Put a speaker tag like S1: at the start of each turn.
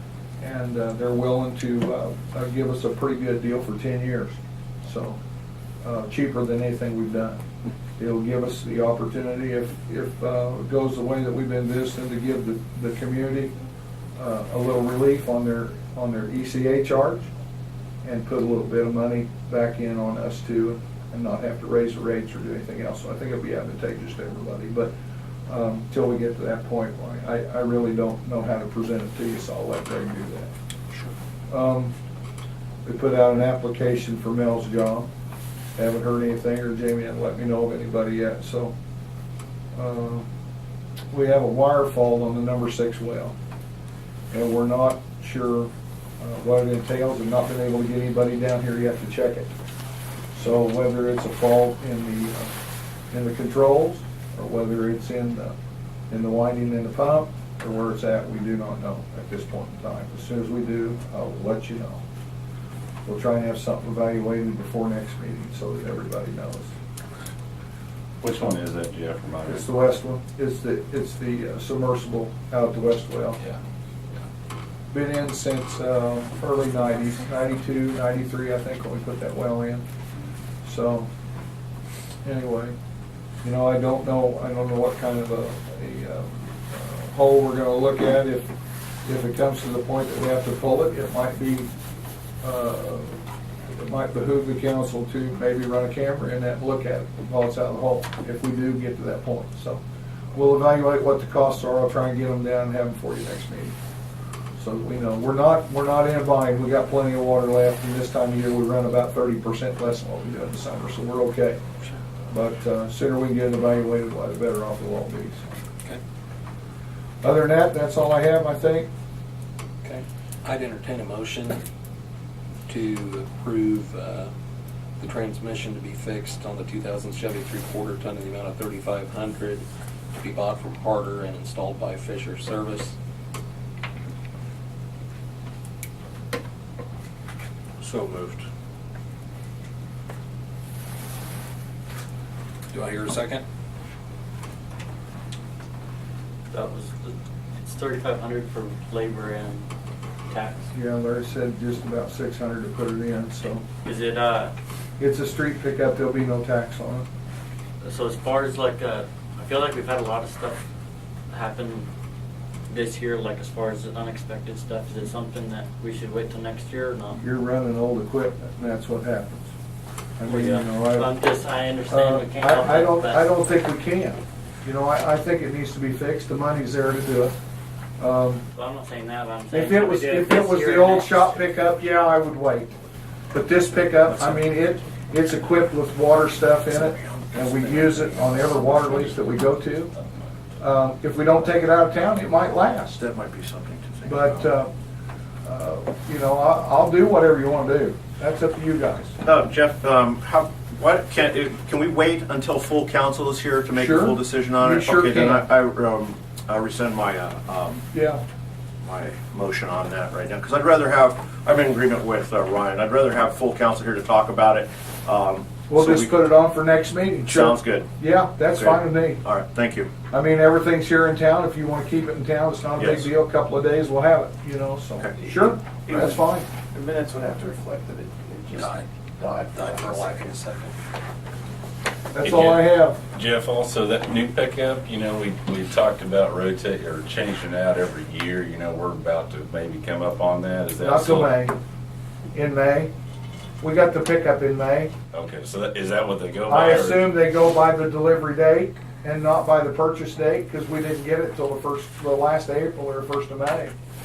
S1: and uh, they're willing to uh, uh, give us a pretty good deal for 10 years. So uh, cheaper than anything we've done. It'll give us the opportunity, if, if uh, it goes the way that we've been visiting, to give the, the community uh, a little relief on their, on their ECA charge and put a little bit of money back in on us too and not have to raise the rates or do anything else. So I think it'll be advantageous to everybody. But um, till we get to that point, why, I, I really don't know how to present it to you, so I'll let Greg do that. Um, We put out an application for Mel's job. Haven't heard anything, or Jamie hasn't let me know of anybody yet, so. uh, We have a wire fall on the number six well, and we're not sure uh, what it entails, and not been able to get anybody down here yet to check it. So whether it's a fault in the, uh, in the controls, or whether it's in the, in the winding in the pump, or where it's at, we do not know at this point in time. As soon as we do, I'll let you know. We'll try and have something evaluated before next meeting, so that everybody knows.
S2: Which one is that, Jeff? Remind me.
S1: It's the west one, it's the, it's the uh, submersible out at the west well.
S2: Yeah.
S1: Been in since uh, early nineties, ninety-two, ninety-three, I think, when we put that well in. So, anyway, you know, I don't know, I don't know what kind of a, a uh, uh, hole we're gonna look at. If, if it comes to the point that we have to pull it, it might be, uh, it might behoove the council to maybe run a camera in that and look at it while it's out of the hole, if we do get to that point. So, we'll evaluate what the costs are. I'll try and get them down and have them for you next meeting so that we know. We're not, we're not in a bind, we got plenty of water left, and this time of year, we run about thirty percent less than what we do in the summer, so we're okay. But uh, sooner we can get it evaluated, why the better off we'll all be.
S3: Okay,
S1: Other than that, that's all I have, I think.
S3: okay. I'd entertain a motion to approve uh, the transmission to be fixed on the 2000 Chevy three-quarter ton in the amount of 3,500 to be bought from Harder and installed by Fisher Service.
S4: So moved.
S3: Do I hear a second?
S5: That was, the- it's thirty-five hundred for labor and tax.
S1: Yeah, Larry said just about six hundred to put it in, so
S5: Is it, uh,
S1: it's a street pickup, there'll be no tax on it.
S5: so as far as like, uh, I feel like we've had a lot of stuff happen this year, like as far as the unexpected stuff, is it something that we should wait till next year or not?
S1: You're running old equipment, and that's what happens. I mean, you
S5: Yeah.
S1: know, I.
S5: I'm just, I understand
S1: Uh,
S5: we can't. help
S1: I, I
S5: it,
S1: don't,
S5: but-
S1: I don't think we can. You know, I, I think it needs to be fixed, the money's there to do it. Um,
S5: Well, I'm not saying that, I'm saying.
S1: If it
S5: we
S1: was,
S5: do
S1: if
S5: this
S1: it was
S5: year
S1: the
S5: or
S1: old
S5: next.
S1: shop pickup, yeah, I would wait. But this pickup, I mean, it, it's equipped with water stuff in it, and we use it on every water lease that we go to. Uh, If we don't take it out of town, it might last,
S4: That might be something to think about.
S1: but, uh, uh, you know, I, I'll do whatever you wanna do. That's up to you guys.
S6: Uh, Jeff, um, how, what, can, if- can we wait until full council is here to make a
S1: Sure.
S6: full decision on it?
S1: You sure
S6: Okay, then
S1: can.
S6: I, I, um, I rescind my, uh, um,
S1: Yeah,
S6: my motion on that right now, because I'd rather have, I'm in agreement with uh, Ryan, I'd rather have full council here to talk about it. um,
S1: we'll
S6: so
S1: just
S6: we-
S1: put it on for next meeting. Sure.
S6: Sounds good.
S1: Yeah, that's
S6: Okay.
S1: fine with me.
S6: All right, thank you.
S1: I mean, everything's here in town. If you wanna keep it in town, it's not a big
S6: Yes.
S1: deal. A Couple of days, we'll have it, you know, so.
S6: Okay.
S1: Sure, that's fine.
S4: The minutes would have to reflect that it it just
S2: Died.
S4: died for lack of a second.
S1: That's
S2: Did
S1: all
S2: you-
S1: I have.
S2: Jeff, also that new pickup, you know, we, we talked about rotate or changing out every year, you know, we're about to maybe come up on that. Is that
S1: Not till
S2: still-
S1: May. In May. We got the pickup in May.
S2: Okay, so that, is that what they go by?
S1: I
S2: or-
S1: assume they go by the delivery date and not by the purchase date because we didn't get it till the first, the last April or first of May.